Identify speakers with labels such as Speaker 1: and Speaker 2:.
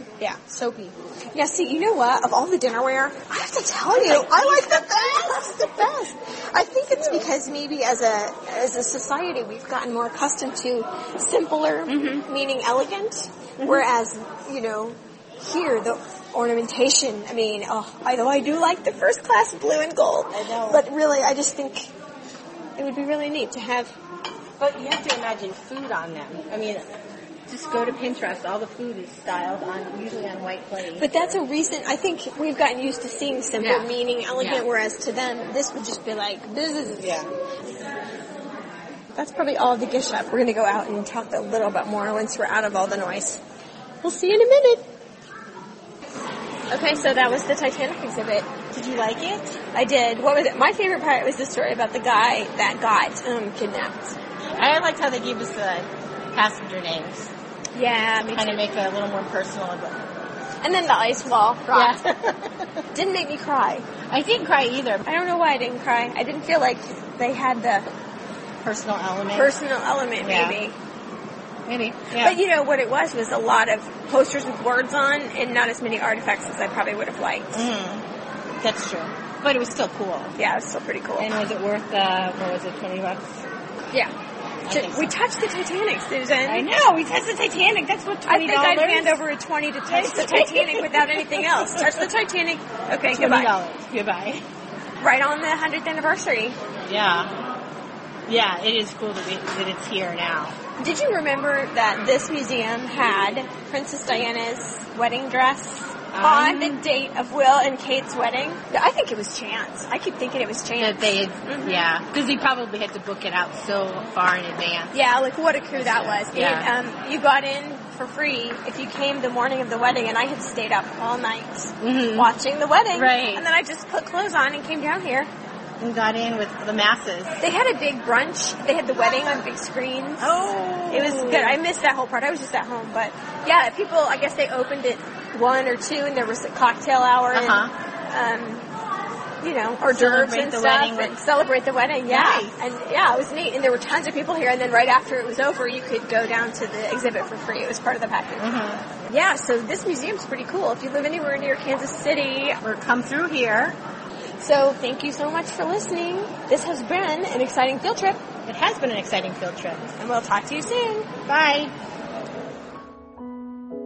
Speaker 1: yeah soapy. Yeah, see, you know what? Of all the dinnerware, I have to tell you, I like the best. The best. I think it's because maybe as a as a society we've gotten more accustomed to simpler, meaning elegant, whereas you know here the ornamentation. I mean, oh, I know I do like the first class blue and gold, I
Speaker 2: know.
Speaker 1: but really, I just think it would be really neat to have.
Speaker 2: But you have to imagine food on them. I mean, just go to Pinterest. All the food is styled on usually on white plates.
Speaker 1: But that's a recent. I think we've gotten used to seeing simple,
Speaker 3: Yeah.
Speaker 1: meaning elegant,
Speaker 3: Yeah.
Speaker 1: whereas to them, this would just be like this is.
Speaker 2: Yeah.
Speaker 1: That's probably all the gift shop. We're gonna go out and talk a little bit more once we're out of all the noise. We'll see you in a minute. Okay, so that was the Titanic exhibit. Did you like it? I did. What was it? My favorite part was the story about the guy that got um, kidnapped.
Speaker 2: I liked how they gave us the passenger names.
Speaker 1: Yeah,
Speaker 2: Kind of make it a little more personal. But,
Speaker 1: And then the ice wall rock
Speaker 2: yeah.
Speaker 1: didn't make me cry.
Speaker 2: I didn't cry either.
Speaker 1: I don't know why I didn't cry. I didn't feel like they had the
Speaker 2: Personal element.
Speaker 1: personal element,
Speaker 2: Yeah.
Speaker 1: maybe.
Speaker 2: Maybe. Yeah.
Speaker 1: But you know what it was was a lot of posters with words on, and not as many artifacts as I probably would have liked.
Speaker 2: mm, that's true. But it was still cool.
Speaker 1: Yeah, it's still pretty cool.
Speaker 2: And was it worth, uh, what was it, 20 bucks?
Speaker 1: yeah, So
Speaker 2: think so.
Speaker 1: we touched the Titanic, Susan.
Speaker 2: I know, we touched the Titanic. That's what, $20?
Speaker 1: I think I'd hand over a twenty to touch the Titanic without anything else. Touch the Titanic. Okay, goodbye.
Speaker 2: $20. Goodbye.
Speaker 1: Right on the hundredth anniversary.
Speaker 2: Yeah. Yeah, it is cool that, we, that it's here now.
Speaker 1: Did you remember that this museum had Princess Diana's wedding dress on the date of Will and Kate's wedding? I think it was chance. I keep thinking it was chance. Mm-hmm.
Speaker 2: That they,
Speaker 4: Mm-hmm.
Speaker 2: yeah, because they probably had to book it out so far in advance.
Speaker 1: Yeah, like what a crew that was.
Speaker 2: Yeah.
Speaker 1: And, um, you got in for free if you came the morning of the wedding, and I had stayed up all night
Speaker 2: Mhm.
Speaker 1: watching the wedding.
Speaker 2: Right.
Speaker 1: And then I just put clothes on and came down here.
Speaker 2: And got in with the masses.
Speaker 1: They had a big brunch. They had the wedding on big screens.
Speaker 2: Oh,
Speaker 1: It was good. I missed that whole part. I was just at home, but yeah, people. I guess they opened at one or two, and there was a cocktail hour and, um, you know, hors d'oeuvres
Speaker 2: Uh-huh. Celebrate
Speaker 1: and
Speaker 2: the
Speaker 1: stuff,
Speaker 2: wedding with-
Speaker 1: and celebrate the wedding. Yeah,
Speaker 2: Nice.
Speaker 1: and yeah, it was neat. And there were tons of people here. And then right after it was over, you could go down to the exhibit for free. It was part of the package.
Speaker 2: Mm-hmm.
Speaker 1: Yeah, so this museum's pretty cool. If you live anywhere near Kansas City,
Speaker 2: Or come through here.
Speaker 1: so thank you so much for listening. This has been an exciting field trip,
Speaker 2: It has been an exciting field trip.
Speaker 1: and we'll talk to you soon.
Speaker 2: Bye.